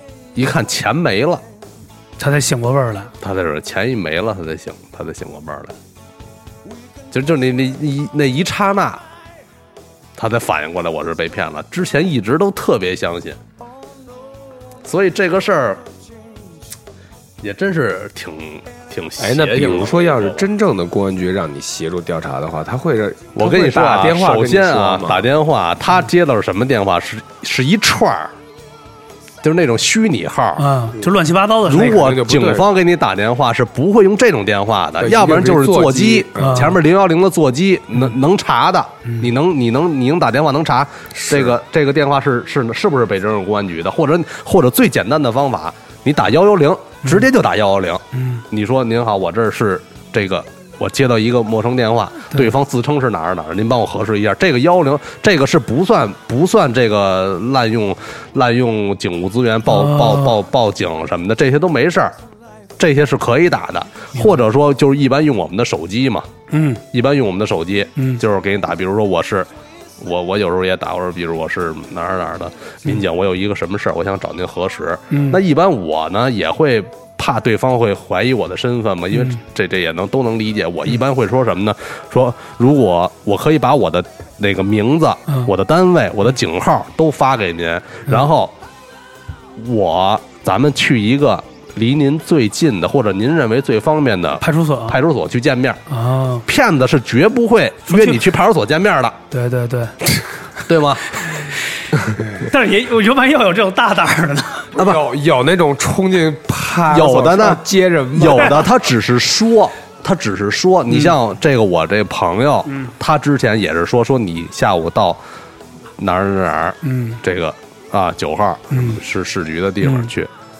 一看钱没了，他才醒过味儿来。他才说钱一没了，他才醒，他才醒过味儿来。就就那那一那一刹那，他才反应过来我是被骗了。之前一直都特别相信，所以这个事儿也真是挺挺邪哎，性的。那比如说，要是真正的公安局让你协助调查的话，他会让我跟你说、啊，他会打电话跟首你先说啊，吗打电话，他接到是什么电话？是是一串儿，就是那种虚拟号。啊，就乱七八糟的那如个。果那就不对警方给你打电话，是不会用这种电话的，对要不然就是座一机定，座机前面零幺零的座机能能查的，嗯你能你能你能打电话能查这个这个电话是是是不是北京市公安局的，或者或者最简单的方法，你打幺幺零，直接就打幺幺零，嗯，你说您好，我这儿是这个。我接到一个陌生电话，对对方自称是哪儿哪儿，您帮我核实一下。这个幺零，这个是不算不算这个滥用滥用警务资源报报哦报报警什么的，这些都没事儿，这些是可以打的。或者说就是一般用我们的手机嘛，嗯一般用我们的手机，嗯就是给你打，比如说我是我我有时候也打，我说比如我是哪儿哪儿嗯的民警，我有一个什么事儿，我想找您核实。那一般我呢也会怕对方会怀疑我的身份嘛，因嗯为这这也能都能理解。我一般会说什么呢？说如果我可以把我的那个名字、嗯我的单位、我的警号都发给您，然后我咱们去一个离您最近的或者您认为最方便的派出所派出所去见面。啊，骗子是绝不会约你去派出所见面 的，对对对，对吗？但是也有有万一要有这种大胆儿的呢？有有那种冲进派出有所的呢上接人 吗？有 的他只是说，他只是说，你像这个我这朋友，他之前也是说说你下午到哪儿哪儿哪儿，嗯，这个啊九号嗯市市局的地方嗯去，